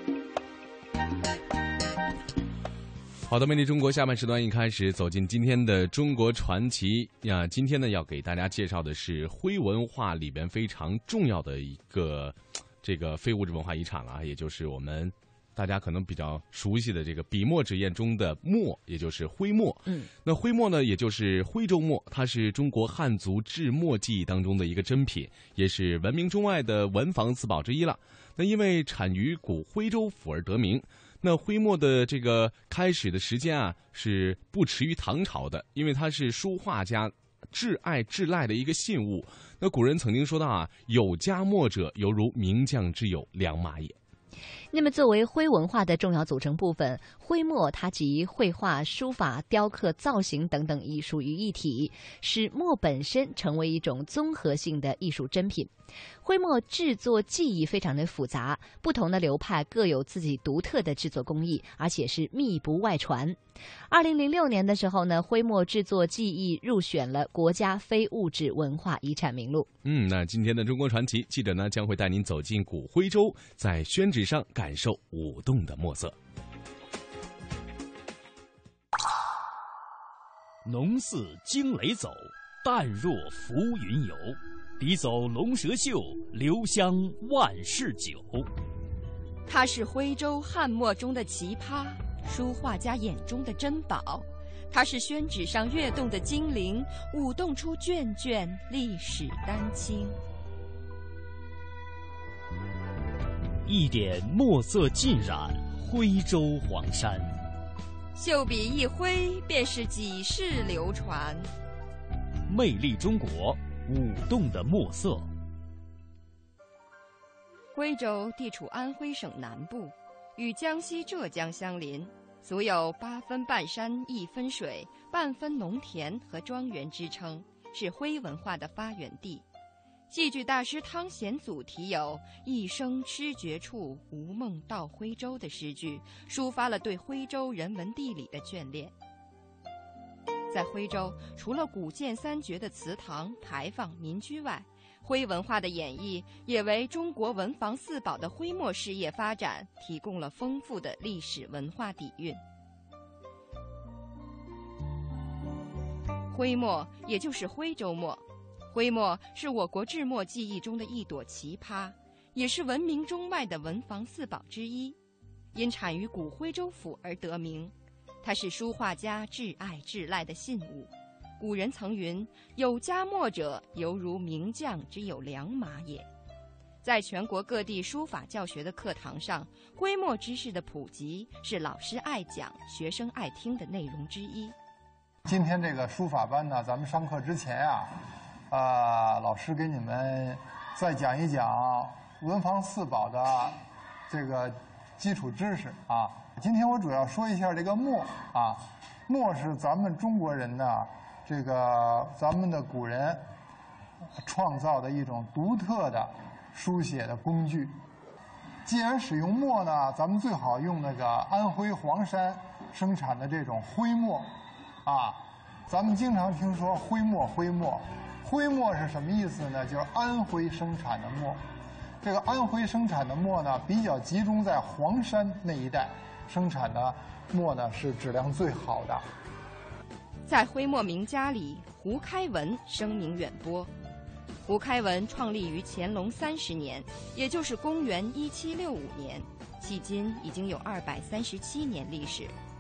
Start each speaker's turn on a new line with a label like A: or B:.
A: 好的，魅力中国下半时段一开始走进今天的中国传奇呀。今天呢，要给大家介绍的是徽文化里边非常重要的一个这个非物质文化遗产了，也就是我们大家可能比较熟悉的这个笔墨纸砚中的墨，也就是徽墨。
B: 嗯，
A: 那徽墨呢，也就是徽州墨，它是中国汉族制墨技艺当中的一个珍品，也是闻名中外的文房四宝之一了。那因为产于古徽州府而得名。那徽墨的这个开始的时间啊，是不迟于唐朝的，因为它是书画家挚爱挚赖的一个信物。那古人曾经说到啊，有家墨者，犹如名将之友，良马也。
B: 那么，作为徽文化的重要组成部分，徽墨它集绘画、书法、雕刻、造型等等艺术于一体，使墨本身成为一种综合性的艺术珍品。徽墨制作技艺非常的复杂，不同的流派各有自己独特的制作工艺，而且是密不外传。二零零六年的时候呢，徽墨制作技艺入选了国家非物质文化遗产名录。
A: 嗯，那今天的中国传奇记者呢，将会带您走进古徽州，在宣纸上感受舞动的墨色。
C: 浓似惊雷走，淡若浮云游。笔走龙蛇秀，留香万世久。
D: 它是徽州汉墨中的奇葩，书画家眼中的珍宝。它是宣纸上跃动的精灵，舞动出卷卷历史丹青。
C: 一点墨色浸染徽州黄山，
D: 秀笔一挥，便是几世流传。
C: 魅力中国。舞动的墨色。
D: 徽州地处安徽省南部，与江西、浙江相邻，足有“八分半山一分水，半分农田”和庄园之称，是徽文化的发源地。戏剧大师汤显祖题有“一生痴绝处，无梦到徽州”的诗句，抒发了对徽州人文地理的眷恋。在徽州，除了古建三绝的祠堂、牌坊、民居外，徽文化的演绎也为中国文房四宝的徽墨事业发展提供了丰富的历史文化底蕴。徽墨也就是徽州墨，徽墨是我国制墨技艺中的一朵奇葩，也是闻名中外的文房四宝之一，因产于古徽州府而得名。它是书画家挚爱挚赖的信物，古人曾云：“有家墨者，犹如名将之有良马也。”在全国各地书法教学的课堂上，徽墨知识的普及是老师爱讲、学生爱听的内容之一。
E: 今天这个书法班呢，咱们上课之前啊，啊，老师给你们再讲一讲文房四宝的这个基础知识啊。今天我主要说一下这个墨啊，墨是咱们中国人呢，这个咱们的古人创造的一种独特的书写的工具。既然使用墨呢，咱们最好用那个安徽黄山生产的这种徽墨啊。咱们经常听说徽墨，徽墨，徽墨是什么意思呢？就是安徽生产的墨。这个安徽生产的墨呢，比较集中在黄山那一带。生产的墨呢是质量最好的。
D: 在徽墨名家里，胡开文声名远播。胡开文创立于乾隆三十年，也就是公元一七六五年，迄今已经有二百三十七年历史。